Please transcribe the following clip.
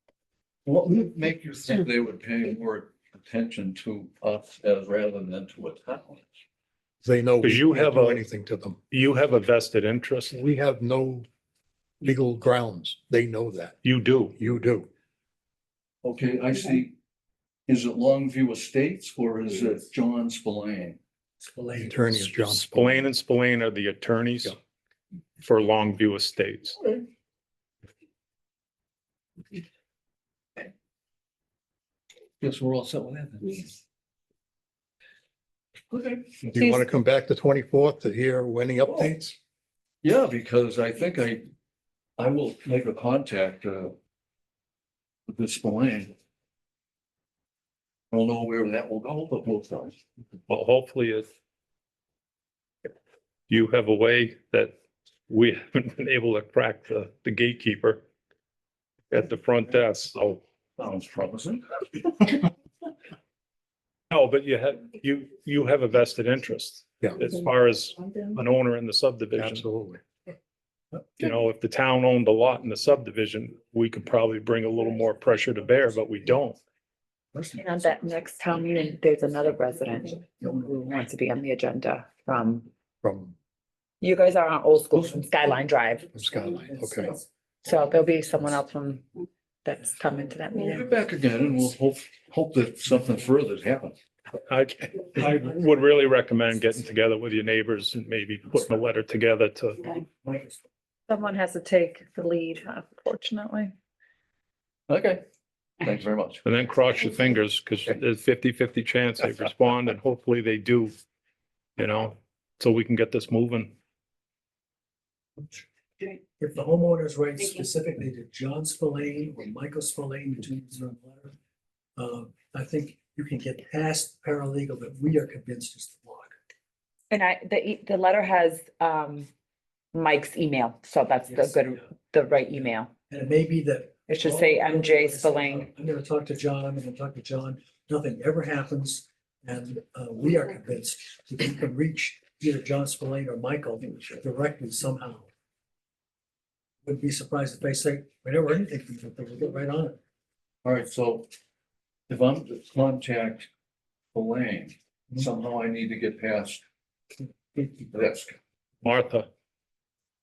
What would make you think they would pay more attention to us as rather than to a town? They know. we 'Cause you can't have do a- Anything to them. You have a vested interest. We have no legal grounds. They know that. You do. You do. Okay, I see. Is it Longview Estates or is it John Spillane? The attorney is John. Spillane and Spillane are the attorneys Yeah. for Longview Estates. Yes, we're all set with that. then. Yes. Okay. Do you want to come back the twenty-fourth to hear any updates? Yeah, because I think I, I will make a contact, uh, with this Spillane. I don't know where that will go, but we'll try. Well, hopefully if you have a way that we haven't been able to crack the, the gatekeeper at the front desk, so. Sounds promising. No, but you have, you, you have a vested interest. Yeah. As far as Well, an owner in the subdivision, Absolutely. you know, if the town owned a lot in the subdivision, we could probably bring a little more pressure to bear, but we don't. And at that next town meeting, there's another resident who wants to be on the agenda from, From you guys are on old school from Skyline Drive. Skyline, okay. So there'll be someone else from that's coming to that We'll meeting. get back again and we'll hope, hope that something further happens. I, I would really recommend getting together with your neighbors and maybe putting a letter together to Someone has to take the lead, unfortunately. Okay, thanks very much. And then cross your fingers because there's 50-50 chance they respond and hopefully they do. You know, so we can get this moving. If the homeowners write Thank you. specifically to John Spillane or Michael Spillane, the two names are on the letter, uh, I think you can get past paralegal that we are convinced is the block. And I, the, e- the letter has um Mike's email, so that's the Yes, good, yeah. the right email. And it may be that. It should say Oh, MJ yes, Spillane. I'm gonna talk to John, I'm gonna talk to John, nothing ever happens, and, uh, we are convinced that you can reach either John Spillane or Michael directly somehow. Wouldn't be surprised if they say, we never heard anything from them, but we'll get right on it. All right, so if I'm to contact Elaine, somehow I need to get past. That's, Martha,